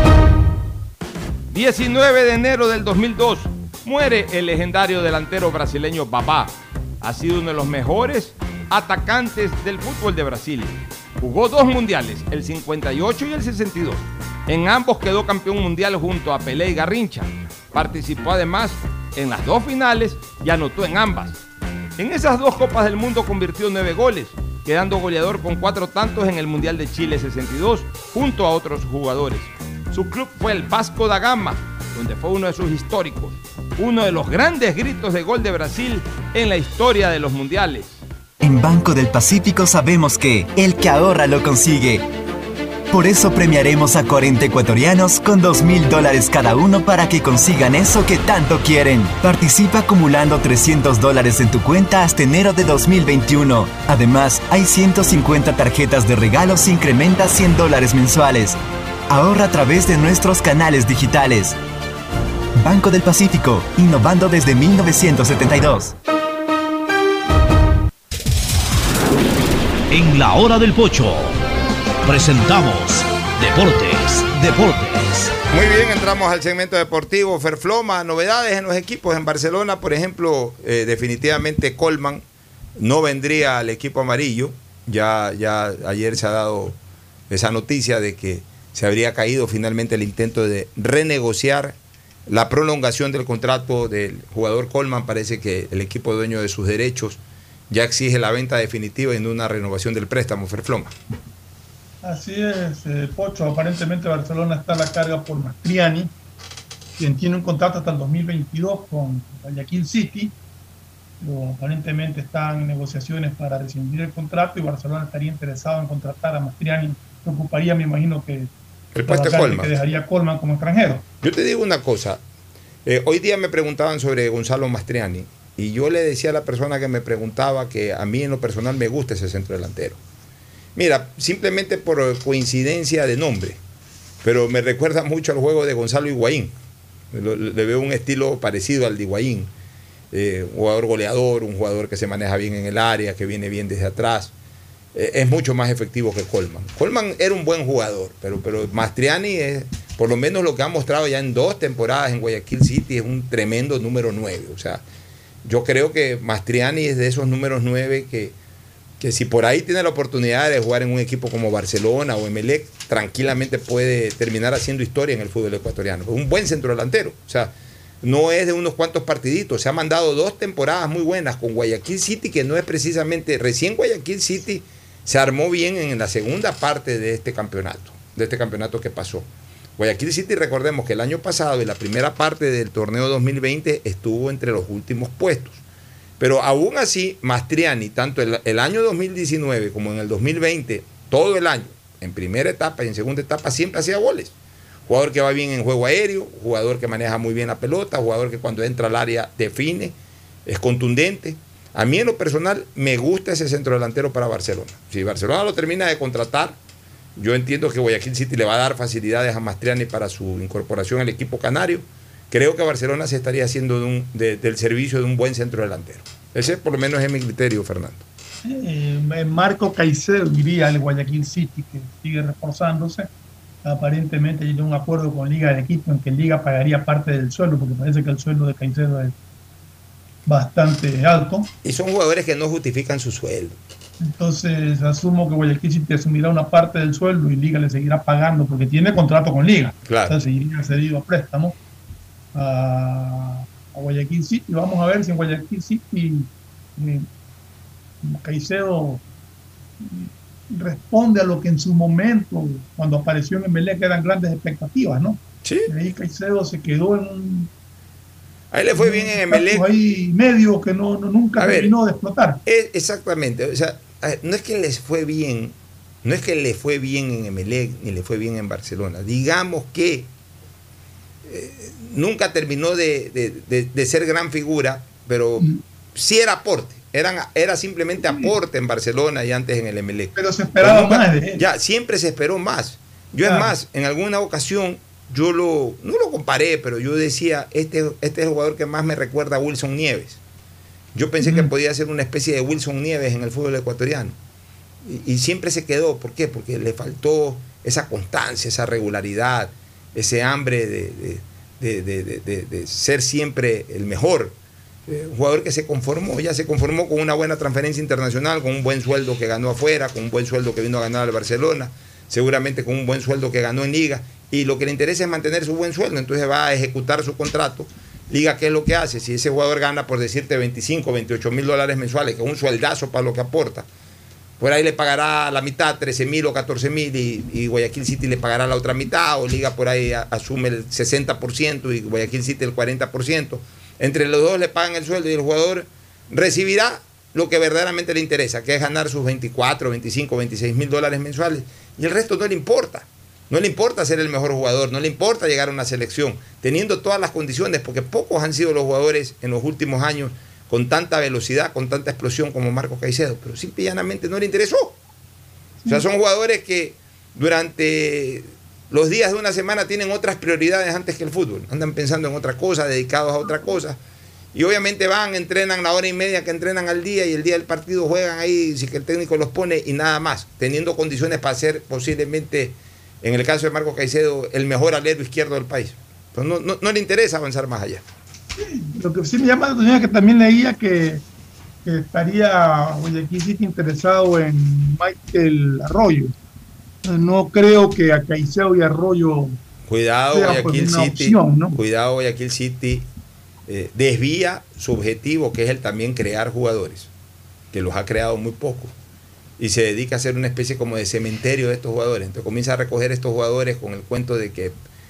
19 de enero del 2002 muere el legendario delantero brasileño Babá. Ha sido uno de los mejores atacantes del fútbol de Brasil. Jugó dos mundiales, el 58 y el 62. En ambos quedó campeón mundial junto a Pelé y Garrincha. Participó además en las dos finales y anotó en ambas. En esas dos Copas del Mundo convirtió nueve goles, quedando goleador con cuatro tantos en el Mundial de Chile 62 junto a otros jugadores. Su club fue el Vasco da Gama, donde fue uno de sus históricos, uno de los grandes gritos de gol de Brasil en la historia de los mundiales. En Banco del Pacífico sabemos que el que ahorra lo consigue. Por eso premiaremos a 40 ecuatorianos con 2 mil dólares cada uno para que consigan eso que tanto quieren. Participa acumulando 300 dólares en tu cuenta hasta enero de 2021. Además, hay 150 tarjetas de regalos e incrementa 100 dólares mensuales. Ahorra a través de nuestros canales digitales. Banco del Pacífico, innovando desde 1972. En la hora del pocho presentamos Deportes, Deportes. Muy bien, entramos al segmento deportivo. Ferfloma, novedades en los equipos. En Barcelona, por ejemplo, eh, definitivamente Colman no vendría al equipo amarillo. Ya, ya ayer se ha dado esa noticia de que se habría caído finalmente el intento de renegociar la prolongación del contrato del jugador Colman. Parece que el equipo dueño de sus derechos ya exige la venta definitiva no una renovación del préstamo, Ferfloma. Así es, eh, Pocho. Aparentemente Barcelona está a la carga por Mastriani, quien tiene un contrato hasta el 2022 con Guayaquil City. Pero aparentemente están en negociaciones para rescindir el contrato y Barcelona estaría interesado en contratar a Mastriani. Se ocuparía, me imagino que el puesto Colman. que dejaría Colman como extranjero. Yo te digo una cosa. Eh, hoy día me preguntaban sobre Gonzalo Mastriani y yo le decía a la persona que me preguntaba que a mí en lo personal me gusta ese centro delantero. Mira, simplemente por coincidencia de nombre, pero me recuerda mucho al juego de Gonzalo Higuaín. Le veo un estilo parecido al de Higuaín. Eh, un jugador goleador, un jugador que se maneja bien en el área, que viene bien desde atrás. Eh, es mucho más efectivo que Colman. Colman era un buen jugador, pero, pero Mastriani es, por lo menos lo que ha mostrado ya en dos temporadas en Guayaquil City, es un tremendo número 9. O sea, yo creo que Mastriani es de esos números 9 que, que si por ahí tiene la oportunidad de jugar en un equipo como Barcelona o Emelec, tranquilamente puede terminar haciendo historia en el fútbol ecuatoriano. Un buen centro delantero. O sea, no es de unos cuantos partiditos. Se ha mandado dos temporadas muy buenas con Guayaquil City, que no es precisamente. Recién Guayaquil City se armó bien en la segunda parte de este campeonato, de este campeonato que pasó. Guayaquil City, recordemos que el año pasado y la primera parte del torneo 2020 estuvo entre los últimos puestos. Pero aún así, Mastriani, tanto el, año 2019 como en el 2020, todo el año, en primera etapa y en segunda etapa, siempre hacía goles. Jugador que va bien en juego aéreo, jugador que maneja muy bien la pelota, jugador que cuando entra al área define, es contundente. A mí en lo personal me gusta ese centro delantero para Barcelona. Si Barcelona lo termina de contratar, yo entiendo que Guayaquil City le va a dar facilidades a Mastriani para su incorporación al equipo canario creo que Barcelona se estaría haciendo del servicio de un buen centro delantero. Ese por lo menos es mi criterio, Fernando. Eh, Marco Caicedo iría al Guayaquil City, que sigue reforzándose. Aparentemente tiene un acuerdo con Liga del equipo en que Liga pagaría parte del sueldo, porque parece que el sueldo de Caicedo es bastante alto. Y son jugadores que no justifican su sueldo. Entonces asumo que Guayaquil City asumirá una parte del sueldo y Liga le seguirá pagando porque tiene contrato con Liga. Claro. Seguiría cedido a préstamo a, Guayaquil City. Vamos a ver si en Guayaquil City eh, Caicedo responde a lo que en su momento, cuando apareció en Melec, eran grandes expectativas, ¿no? Sí. ahí Caicedo se quedó en un. Ahí le fue bien en Emelec. Ahí medio que no, nunca terminó de explotar. exactamente. O sea, no es que les fue bien, no es que le fue bien en Emelec ni le fue bien en Barcelona. Digamos que eh, nunca terminó de, ser gran figura, pero sí era aporte. Eran, era simplemente aporte en Barcelona y antes en el MLE. Pero se esperaba más Ya, siempre se esperó más. Yo es más, en alguna ocasión yo lo, no lo comparé, pero yo decía, este, este es el jugador que más me recuerda a Wilson Nieves. Yo pensé que podía ser una especie de Wilson Nieves en el fútbol ecuatoriano. Y, siempre se quedó. ¿Por qué? Porque le faltó esa constancia, esa regularidad, ese hambre de, de, ser siempre el mejor. Eh, un jugador que se conformó, ya se conformó con una buena transferencia internacional, con un buen sueldo que ganó afuera, con un buen sueldo que vino a ganar al Barcelona, seguramente con un buen sueldo que ganó en Liga, y lo que le interesa es mantener su buen sueldo, entonces va a ejecutar su contrato. Liga, ¿qué es lo que hace? Si ese jugador gana, por decirte, 25, 28 mil dólares mensuales, que es un sueldazo para lo que aporta, por ahí le pagará la mitad, 13 mil o 14 mil, y, Guayaquil City le pagará la otra mitad, o Liga por ahí asume el 60% y Guayaquil City el 40%. Entre los dos le pagan el sueldo y el jugador recibirá lo que verdaderamente le interesa, que es ganar sus 24, 25, 26 mil dólares mensuales, y el resto no le importa. No le importa ser el mejor jugador, no le importa llegar a una selección, teniendo todas las condiciones, porque pocos han sido los jugadores en los últimos años con tanta velocidad, con tanta explosión como Marco Caicedo, pero simple y llanamente no le interesó. O sea, son jugadores que durante los días de una semana tienen otras prioridades antes que el fútbol. Andan pensando en otra cosa, dedicados a otra cosa. Y obviamente van, entrenan la hora y media que entrenan al día y el día del partido juegan ahí, si que el técnico los pone y nada más, teniendo condiciones para ser posiblemente, en el caso de Marco Caicedo, el mejor alero izquierdo del país. Entonces no le interesa avanzar más allá. Lo que sí me llama la atención es que también leía que, estaría Guayaquil City interesado en Michael Arroyo. No creo que a Caicedo y Arroyo Cuidado, sea, Guayaquil pues, una City. opción, ¿no? Cuidado, Guayaquil City eh, desvía su objetivo, que es el también crear jugadores, que los ha creado muy poco. Y se dedica a hacer una especie como de cementerio de estos jugadores. Entonces comienza a recoger estos jugadores con el cuento de que,